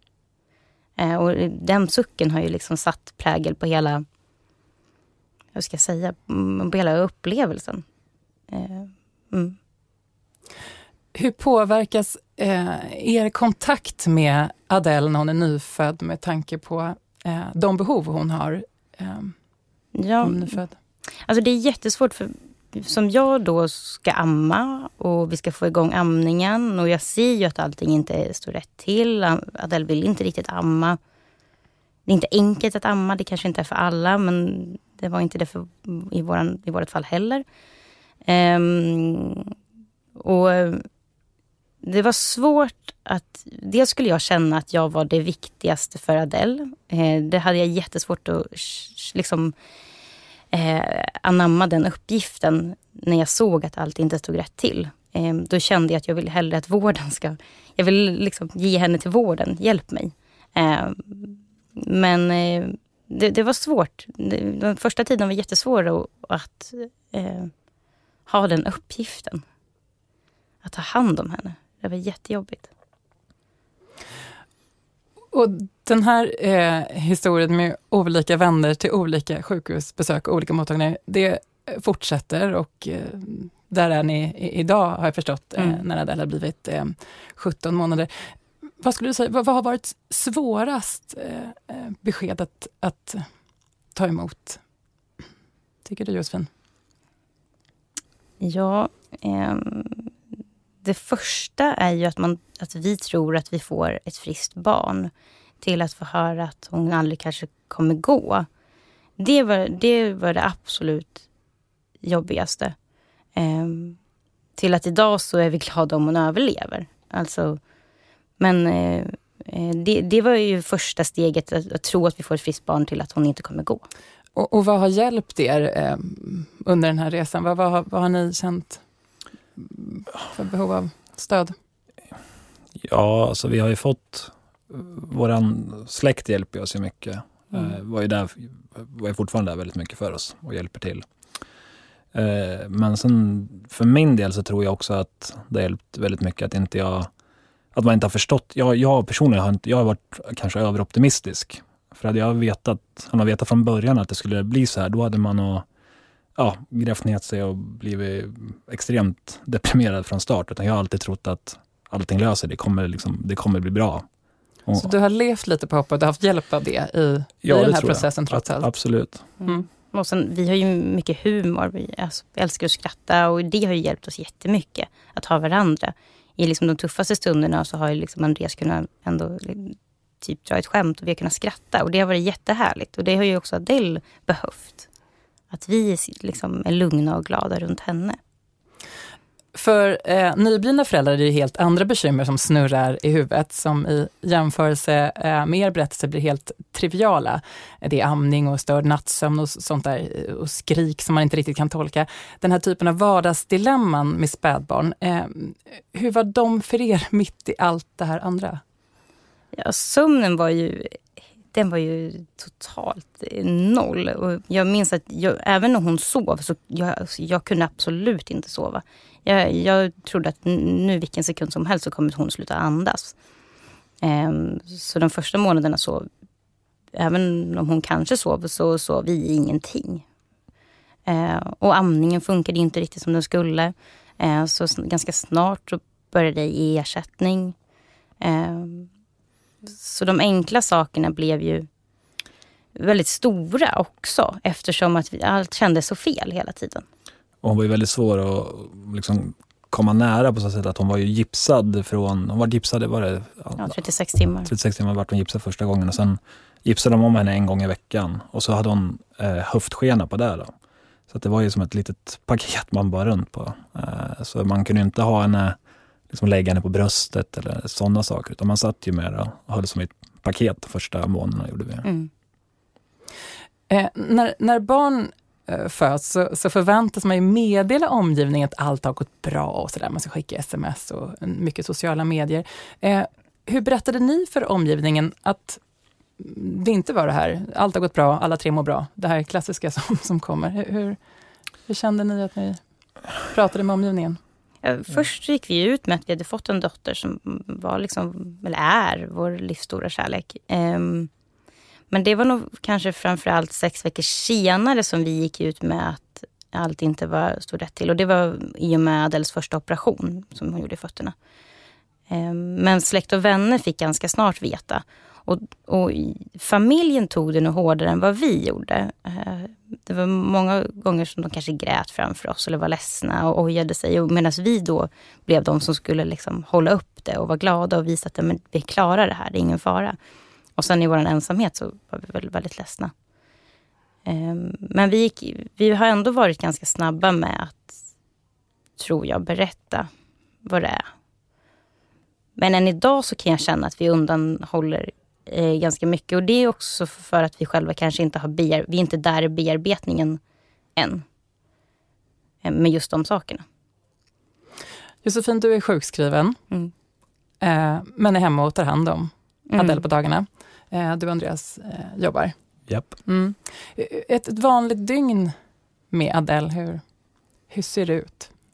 Eh, och den sucken har ju liksom satt prägel på hela, hur ska jag säga, mm, på hela upplevelsen. Eh, mm. Hur påverkas eh, er kontakt med Adele när hon är nyfödd med tanke på eh, de behov hon har? Eh, ja, nyfödd? Alltså det är jättesvårt för som jag då ska amma och vi ska få igång amningen och jag ser ju att allting inte står rätt till. Adele vill inte riktigt amma. Det är inte enkelt att amma, det kanske inte är för alla men det var inte det för, i, våran, i vårt fall heller. Um, och det var svårt att... Dels skulle jag känna att jag var det viktigaste för Adele. Eh, det hade jag jättesvårt att liksom, eh, anamma den uppgiften när jag såg att allt inte stod rätt till. Eh, då kände jag att jag vill hellre att vården ska... Jag vill liksom ge henne till vården, hjälp mig. Eh, men eh, det, det, var svårt. Den första tiden var jättesvår att, att eh, ha den uppgiften. Att ta hand om henne. Det var jättejobbigt. Och den här eh, historien med olika vänner till olika sjukhusbesök och olika mottagningar, det fortsätter och eh, där är ni idag, har jag förstått, eh, mm. när Adele har blivit 17 eh, månader. Vad skulle du säga, vad, vad har varit svårast eh, eh, besked att, att ta emot? Tycker du Josefin? Ja, ehm, det första är ju att, man, att vi tror att vi får ett friskt barn till att få höra att hon aldrig kanske kommer gå. Det var det, var det absolut jobbigaste. Ehm, till att idag så är vi glada om hon överlever. Alltså, men eh, eh det, det, var ju första steget, att, att, tro att vi får ett friskt barn till att hon inte kommer gå. Och, och vad har hjälpt er eh, under den här resan? Vad, vad, vad har ni känt för behov av stöd? Ja, alltså vi har ju fått, våran släkt hjälper oss ju mycket. Mm. Eh, var ju där, var ju fortfarande där väldigt mycket för oss och hjälper till. Eh, men sen för min del så tror jag också att det har hjälpt väldigt mycket att inte jag att man inte har förstått. Jag, jag personligen har, inte, jag har varit kanske överoptimistisk. För hade jag vetat, hade man vetat från början att det skulle bli så här, då hade man nog ja, grävt ner sig och blivit extremt deprimerad från start. Utan jag har alltid trott att allting löser det, kommer, liksom, det kommer bli bra. Och, så du har levt lite på hoppet och haft hjälp av det i, ja, i den här processen jag. trots allt? Absolut. Mm. Och sen, vi har ju mycket humor, vi alltså, älskar att skratta och det har ju hjälpt oss jättemycket att ha varandra. I liksom de tuffaste stunderna så har ju liksom Andreas kunnat ändå typ dra ett skämt och vi har kunnat skratta. Och det har varit jättehärligt. Och det har ju också Adele behövt. Att vi liksom är lugna och glada runt henne. För eh, nyblivna föräldrar är det helt andra bekymmer som snurrar i huvudet, som i jämförelse eh, med er berättelse blir helt triviala. Det är amning och störd nattsömn och sånt där, och skrik som man inte riktigt kan tolka. Den här typen av vardagsdilemman med spädbarn, eh, hur var de för er mitt i allt det här andra? Ja, sömnen var ju den var ju totalt noll. Och jag minns att jag, även när hon sov så jag, alltså, jag kunde absolut inte sova. Jag, jag trodde att nu vilken sekund som helst så kommer hon sluta andas. Um, så de första månaderna så, även om hon kanske sov, så sov vi ingenting. Uh, och amningen funkade inte riktigt som den skulle. Uh, så ganska snart så började jag ge ersättning. Uh, så de enkla sakerna blev ju väldigt stora också eftersom att vi, allt kändes så fel hela tiden. Och hon var ju väldigt svår att liksom komma nära på så sätt att hon var ju gipsad från, hon var gipsad, var det? Ja, 36 timmar. 36 timmar vart hon gipsad första gången och sen gipsade de om henne en gång i veckan och så hade hon eh, höftskena på det. Då. Så det var ju som ett litet paket man bar runt på. Eh, så man kunde inte ha henne, liksom lägga henne på bröstet eller sådana saker, utan man satt ju med och höll som ett paket de första månaderna. Gjorde vi. Mm. Eh, när, när barn Eh, föds så, så förväntas man ju meddela omgivningen att allt har gått bra och sådär. Man ska skicka sms och mycket sociala medier. Eh, hur berättade ni för omgivningen att det inte var det här, allt har gått bra, alla tre mår bra, det här klassiska som, som kommer. Hur, hur kände ni att ni pratade med omgivningen? Först gick vi ut med att vi hade fått en dotter som var liksom, eller är vår livsstora kärlek. Um, men det var nog kanske framförallt sex veckor senare som vi gick ut med att allt inte var, stod rätt till. Och det var i och med Adels första operation som hon gjorde i fötterna. Ehm, men släkt och vänner fick ganska snart veta. Och, och familjen tog det nog hårdare än vad vi gjorde. Eh, det var många gånger som de kanske grät framför oss eller var ledsna och ojade sig. Medan vi då blev de som skulle liksom hålla upp det och vara glada och visa att vi klarar det här, det är ingen fara. Och sen i vår ensamhet så var vi väl väldigt ledsna. Ehm, men vi, gick, vi har ändå varit ganska snabba med att, tror jag, berätta vad det är. Men än idag så kan jag känna att vi undanhåller eh, ganska mycket. Och det är också för att vi själva kanske inte har bear, vi är inte där i bearbetningen än. Eh, med just de sakerna. Josefin, du är sjukskriven. Mm. Eh, men är hemma och tar hand om mm. Adele på dagarna. Eh, du Andreas eh, jobbar. Japp. Mm. Ett, ett vanligt dygn med Adele, hur, hur ser det ut?